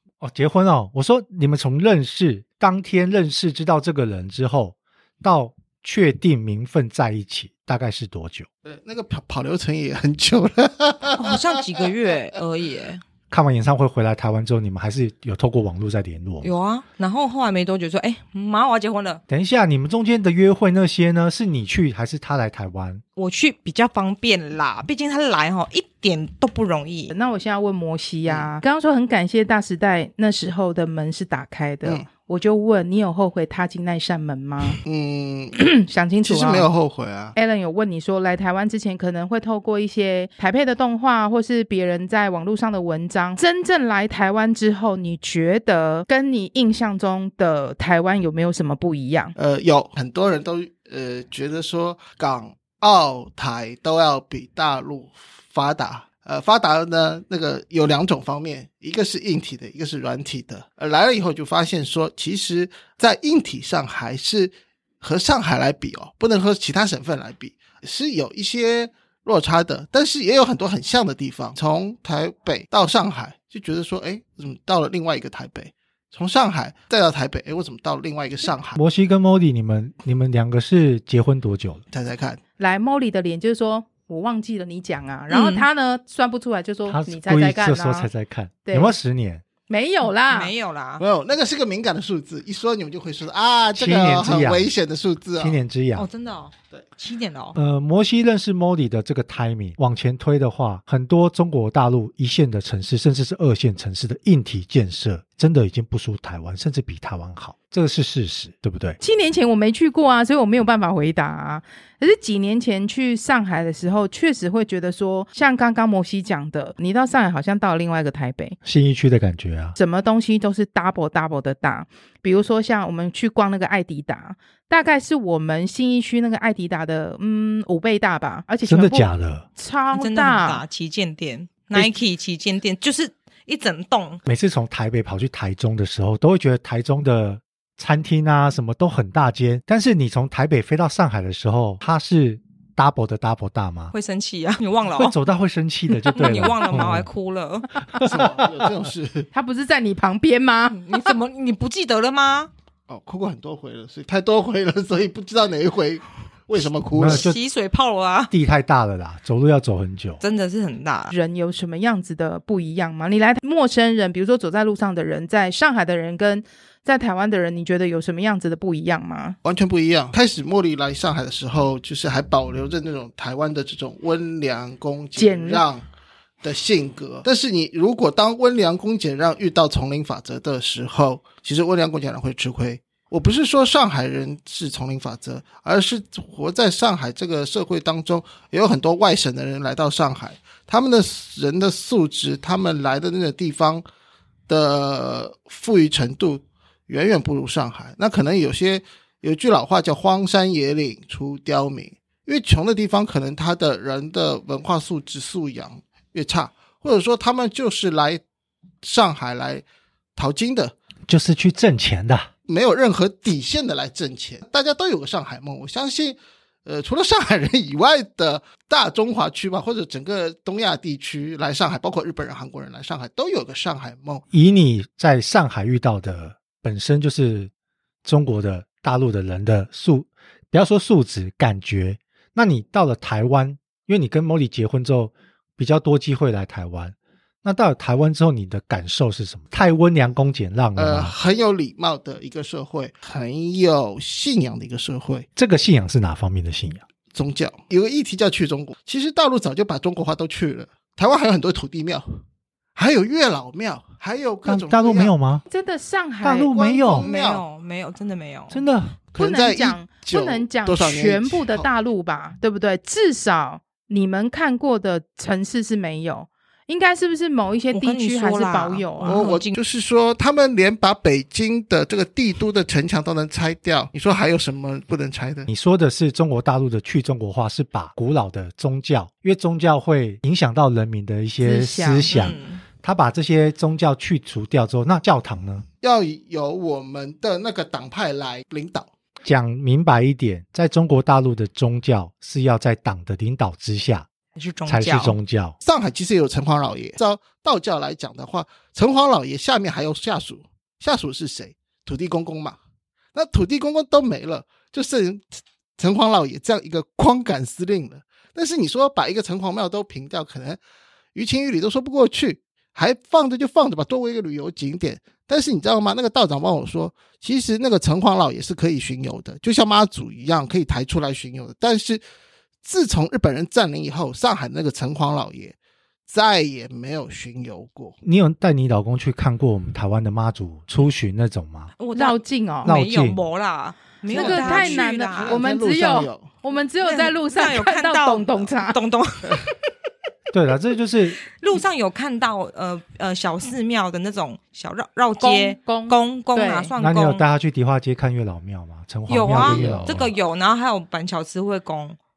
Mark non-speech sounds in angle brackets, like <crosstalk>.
哦，结婚哦，我说你们从认识当天认识知道这个人之后，到确定名分在一起，大概是多久？对，那个跑跑流程也很久了，哦好像几个月而已欸、看完演唱会回来台湾之后，你们还是有透过网络在联络吗？有啊。然后后来没多久说，哎、妈，我要结婚了，等一下，你们中间的约会那些呢？是你去还是他来台湾？我去比较方便啦，毕竟他来哈一点都不容易。那我现在问摩西呀、刚刚说很感谢大时代那时候的门是打开的，嗯我就问你有后悔踏进那扇门吗？嗯，想清楚、其啊，实没有后悔啊。 Alan 有问你说，来台湾之前可能会透过一些台配的动画，或是别人在网络上的文章。真正来台湾之后，你觉得跟你印象中的台湾有没有什么不一样？呃，有很多人都呃觉得说港澳台都要比大陆发达。呃，发达呢，那个有两种方面，一个是硬体的，一个是软体的。呃，来了以后就发现说，其实，在硬体上还是和上海来比哦，不能和其他省份来比，是有一些落差的，但是也有很多很像的地方。从台北到上海，就觉得说，哎，我怎么到了另外一个台北？从上海再到台北，哎，我怎么到了另外一个上海？摩西跟 Modi，你们你们两个是结婚多久了？猜猜看，来，Molly 的脸就是说。我忘记了你讲啊，然后他呢、算不出来，就说他你猜故猜意看这时候猜啊，猜看，对有没有十年？没有啦，没有啦没，有，那个是个敏感的数字，一说你们就会说啊，这七个年之很痒危险的数字啊、七年之痒。哦，真的哦，对，七点了哦，呃，摩西认识 Modi 的这个 timing 往前推的话，很多中国大陆一线的城市，甚至是二线城市的硬体建设，真的已经不输台湾，甚至比台湾好，这个是事实，对不对？七年前我没去过啊，所以我没有办法回答、啊。可是几年前去上海的时候，确实会觉得说，像刚刚摩西讲的，你到上海好像到了另外一个台北，新一区的感觉啊，什么东西都是 double double 的大。比如说像我们去逛那个艾迪达，大概是我们新一区那个艾迪达的嗯五倍大吧，而且真的全部假的？超真的很大，旗舰店，Nike 旗舰店就是一整栋，每次从台北跑去台中的时候，都会觉得台中的餐厅啊什么都很大间，但是你从台北飞到上海的时候，它是 double 的 double 大吗？会生气啊， <laughs> 你忘了会哦。走到会生气的，就对了。 <laughs> 你忘了吗？嗯我还哭了。 <laughs> 是吗有这种事他不是在你旁边吗？你怎么你不记得了 <laughs> 吗？哦，哭过很多回了，所以太多回了，所以不知道哪一回为什么哭了呃没。有就洗水泡了 <laughs> 啊，地太大了啦，走路要走很久。真的是很大。人有什么样子的不一样吗？你来陌生人，比如说走在路上的人，在上海的人跟在台湾的人，你觉得有什么样子的不一样吗？完全不一样。开始茉莉来上海的时候，就是还保留着那种台湾的这种温良恭俭让的性格。但是你如果当温良恭俭让遇到丛林法则的时候，其实温良恭俭让会吃亏。我不是说上海人是丛林法则，而是活在上海这个社会当中，也有很多外省的人来到上海，他们的人的素质，他们来的那个地方的富裕程度，远远不如上海。那可能有些有一句老话叫“荒山野岭出刁民”，因为穷的地方可能他的人的文化素质素养越差，或者说他们就是来上海来淘金的，就是去挣钱的。没有任何底线的来挣钱，大家都有个上海梦。我相信，呃，除了上海人以外的大中华区吧，或者整个东亚地区来上海，包括日本人、韩国人来上海，都有个上海梦。以你在上海遇到的，本身就是中国的大陆的人的素，不要说素质，感觉。那你到了台湾，因为你跟 Molly 结婚之后，比较多机会来台湾。那到了台湾之后，你的感受是什么？太温良恭俭让了呃，吗？很有礼貌的一个社会，很有信仰的一个社会，这个信仰是哪方面的信仰？宗教有个议题叫去中国。其实大陆早就把中国化都去了，台湾还有很多土地庙，还有月老庙，还有各大种大陆各样没有，吗？真的上海大陆没关有公，没庙有没有，真的没有，真的不可能在能讲19不能讲多少年以全部的后大陆吧，对不对？至少你们看过的城市是没有，应该是不是某一些我地跟你区说还是啦保有啊？我哦我进就是说，他们连把北京的这个帝都的城墙都能拆掉，你说还有什么不能拆的？你说的是中国大陆的去中国化，是把古老的宗教，因为宗教会影响到人民的一些思想思想，嗯他把这些宗教去除掉之后，那教堂呢？要由我们的那个党派来领导。讲明白一点，在中国大陆的宗教是要在党的领导之下还是宗才是教，宗教。上海其实也有城隍老爷，照道教来讲的话，城隍老爷下面还有下属，下属是谁？土地公公嘛。那土地公公都没了，就剩城隍老爷这样一个匡杆司令了。但是你说把一个城隍庙都平掉，可能于情于理都说不过去，还放着就放着吧，作为一个旅游景点。但是你知道吗？那个道长帮我说，其实那个城隍老爷是可以巡游的，就像妈祖一样可以抬出来巡游的。但是自从日本人占领以后，上海那个城隍老爷再也没有巡游过。你有带你老公去看过我们台湾的妈祖出巡那种吗？我到绕境哦绕，没有境没啦，没有那个带他太去难啦了我们只有在路上有我们只有在路上有看看到董董 <laughs> 茶，董董对了，这就是路上有看到呃呃小寺庙的那种小绕绕街公公公啊，对算那你有带公。他去迪化街看月老庙吗？城隍有庙啊跟月老庙，这个有，然后还有板桥慈惠宫，